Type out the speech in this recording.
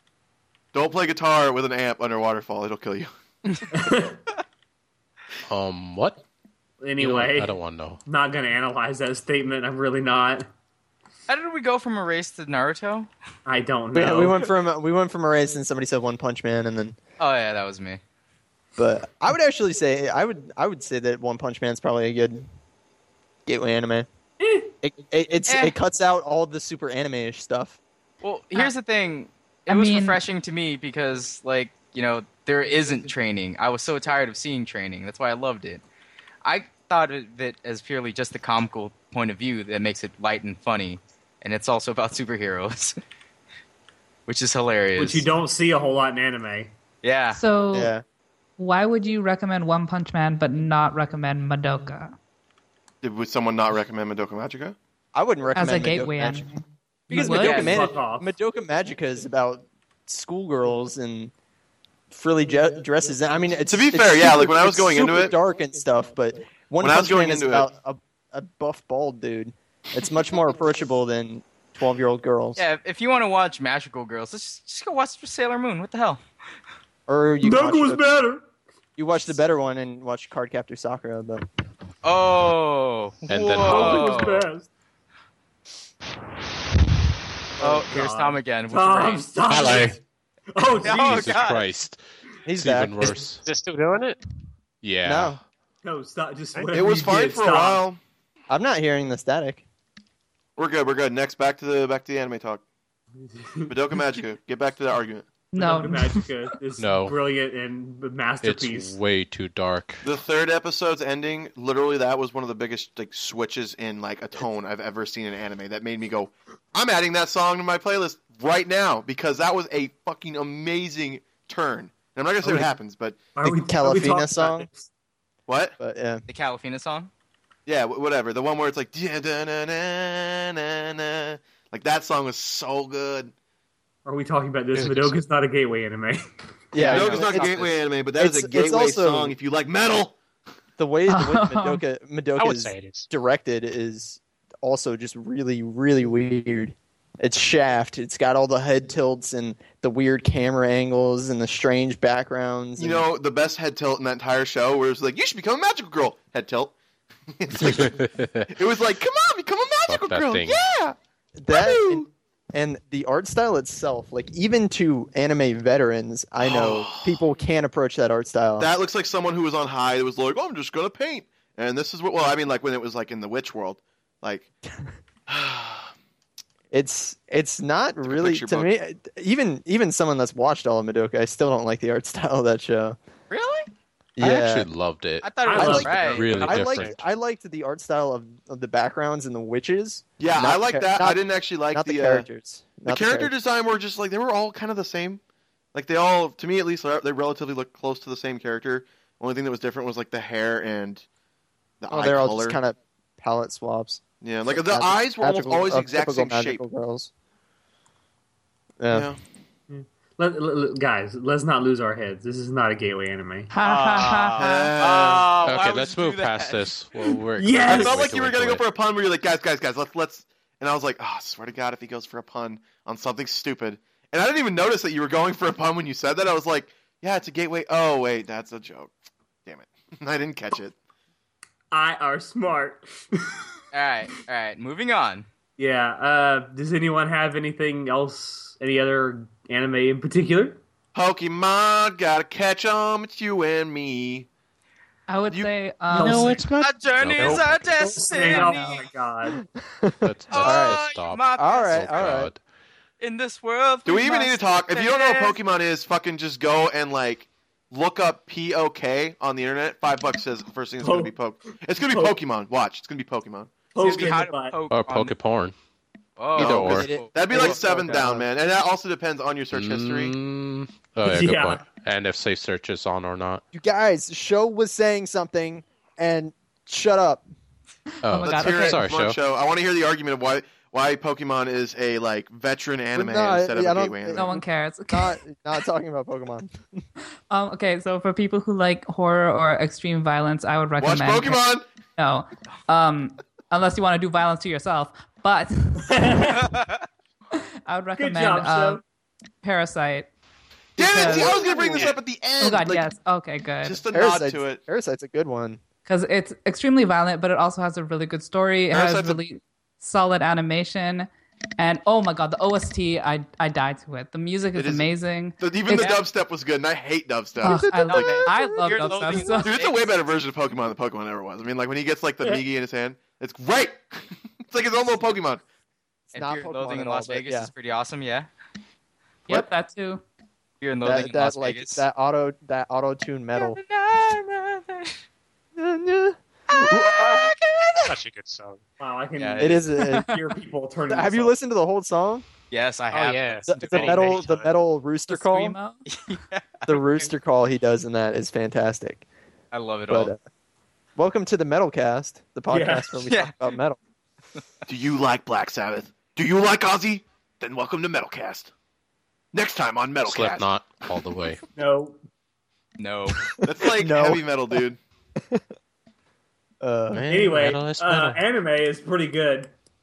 Don't play guitar with an amp under waterfall; it'll kill you. Um, what? Anyway, I don't want to know. not going to analyze that statement. I'm really not. How did we go from a race to Naruto? I don't know. Yeah, we went from we went from a race, and somebody said One Punch Man, and then. Oh yeah, that was me. But I would actually say I would I would say that One Punch Man's probably a good gateway Eh. anime. It, it, it's Eh. it cuts out all the super anime-ish stuff. Well, here's the thing. It Uh, I was mean- refreshing to me because, like, you know, there isn't training. I was so tired of seeing training. That's why I loved it. I thought of it as purely just the comical point of view that makes it light and funny, and it's also about superheroes, which is hilarious. Which you don't see a whole lot in anime. Ah. Yeah. so Yeah, why would you recommend One Punch Man but not recommend Madoka Did, would someone not recommend Madoka Magica? I wouldn't as recommend a Madoka gateway Magic. anime? Because What? Madoka, Yeah, fuck off. Mani- Madoka Magica is about schoolgirls and frilly je- dresses. I mean, it's, To be it's fair, yeah, like, when I was it's going into super it- dark and stuff. But one When I Punch was going Man is into it- about a, a buff bald dude. It's much more approachable than twelve year old girls. Yeah, if you want to watch Magical Girls, let's just, just go watch Sailor Moon. What the hell? Or you watch, Doug was the, better. you watch the better one and watch Cardcaptor Sakura. But Oh. And then- Whoa. Doug was best. Oh, here's God. Tom again. with the Tom, rain. stop. Hello. it. Oh, No. jeez. Jesus God. Christ. he's It's back. even worse. Is it still doing it? Yeah. No, No, stop. Just It It whatever was you fine did, for a stop. while. I'm not hearing the static. We're good. We're good. Next, back to the back to the anime talk. Madoka Magica. Get back to the argument. No, Madoka Magica is No. brilliant and a It's masterpiece. way too dark. The third episode's ending. Literally, that was one of the biggest like switches in like a tone I've ever seen in anime. That made me go, "I'm adding that song to my playlist right now" because that was a fucking amazing turn. And I'm not gonna say what Okay. happens, but Are The we- are we Calafina talking about song? this? what? But uh, yeah, The Calafina song? Yeah, wh- whatever. The one where it's like, "Dia da na na na na." like that song was so good. Are we talking about this? Dude, Madoka's not a gateway anime. yeah. I I know know. it's not a It's- gateway anime, but that is it's- a it's gateway also- song if you like metal. The way, the way Madoka I Madoka would is say it is. directed is also just really, really weird. It's Shaft. It's got all the head tilts and the weird camera angles and the strange backgrounds. You and- know, the best head tilt in that entire show where it was like, you should become a magical girl. Head tilt. It's like- it was like, come on, become a magical Fuck that girl. thing. Yeah. that and, Woo! and the art style itself like even to anime veterans i know people can't approach that art style That looks like someone who was on high that was like, oh, I'm just going to paint. And this is what, well, I mean, like when it was like in the witch world. Like, it's it's not really picture to book. me even even someone that's watched all of madoka i still don't like the art style of that show Really? yeah I actually loved it. I thought I it was liked it. alright. Really I liked, different. I liked the art style of, of the backgrounds and the witches yeah, Not I like the char- that. I not- didn't actually like not the, the, uh, characters the Not character characters. design were just like they were all kind of the same. Like they all, to me at least, are- they relatively look close to the same character. Only thing that was different was like the hair and the oh eye they're all color. just kind of palette swaps yeah, like the Magic- eyes were almost magical- always uh, the exact typical same shape. magical girls Yeah. yeah. Let, let- let- guys, let's not lose our heads. This is not a gateway anime. ha ha ha ha. Uh, Ah, why okay, would let's you do move past that? this. Well, we're Yes! I Wait, felt like wait, you were wait, gonna go wait. for a pun where you're like, guys, guys, guys, let's let's. And I was like, oh, swear to God, if he goes for a pun on something stupid, and I didn't even notice that you were going for a pun when you said that. I was like, yeah, it's a gateway. Oh wait, that's a joke. Damn it, I didn't catch it. I are smart. Alright, alright, moving on. yeah. Uh, does anyone have anything else? Any other anime in particular? Pokemon, gotta catch 'em. It's you and me. I would You- say um, No, it's not. Our journey Nope. is our Dang, destiny. Oh my god. Let's, let's, Oh, let's stop. my All right, best all right. God. In this world. Do we even need to must talk? If you don't know what dance. Pokemon is, fucking just go and like look up P O K on the internet. Five bucks says the first thing is gonna be Poke. It's gonna be Poke. Pokemon. Watch, it's gonna be Pokemon. It's Poke gonna in be the hard to butt. poke Or on poke porn. Oh, Either or. That'd be like Poke, seven Pokemon. down, man. And that also depends on your search history. Mm, oh yeah, good Yeah. point. And if safe search is on or not. you guys show was saying something and shut up Oh, my Let's God, hear okay. it. Sorry, Come on, show. show. I want to hear the argument of why why Pokemon is a like veteran anime no, instead of I a don't- gateway anime. no one cares. Okay. not not talking about Pokemon. Um, okay, so for people who like horror or extreme violence, I would Watch recommend Pokemon. No, um, unless you want to do violence to yourself. But I would Good recommend job, um, show. Parasite. Damn it! Because- See, I was gonna bring this up at the end. Oh God, like, yes. Okay, good. Just a nod Parasite's, to it. Parasite's a good one. Because it's extremely violent, but it also has a really good story. It Parasite's has a- really solid animation, and oh my God, the OST, I I died to it. The music is, It is- amazing. The, even the It's- dubstep was good, and I hate dubstep. Ugh, I love it. I love You're dubstep. loathing So. Dude, it's a way better version of Pokemon than Pokemon ever was. I mean, like when he gets like the Yeah. Migi in his hand, it's great. it's like his own little Pokemon. It's And not Fear and Pokemon Loathing at in all, Las but Vegas yeah. is pretty awesome, yeah? Yep, that too. Fear and Loathing That, in that Las like Vegas. that auto that auto tune metal. Such a good song. Wow, I can Yeah, it is. A, hear people turning. have you this listened to the whole song? Yes, I have. Oh yeah. The, the Many, metal many the times. metal rooster The call. screamo. The rooster call he does in that is fantastic. I love it But all. uh, welcome to the Metalcast, the podcast where we Yeah. talk about metal. Do you like Black Sabbath? Do you like Ozzy? Then welcome to Metalcast. Next time on Metalcast. Slipknot all the way. up. No. No. That's like No. heavy metal, dude. Uh, Anyway, metal is uh, metal. anime is pretty good.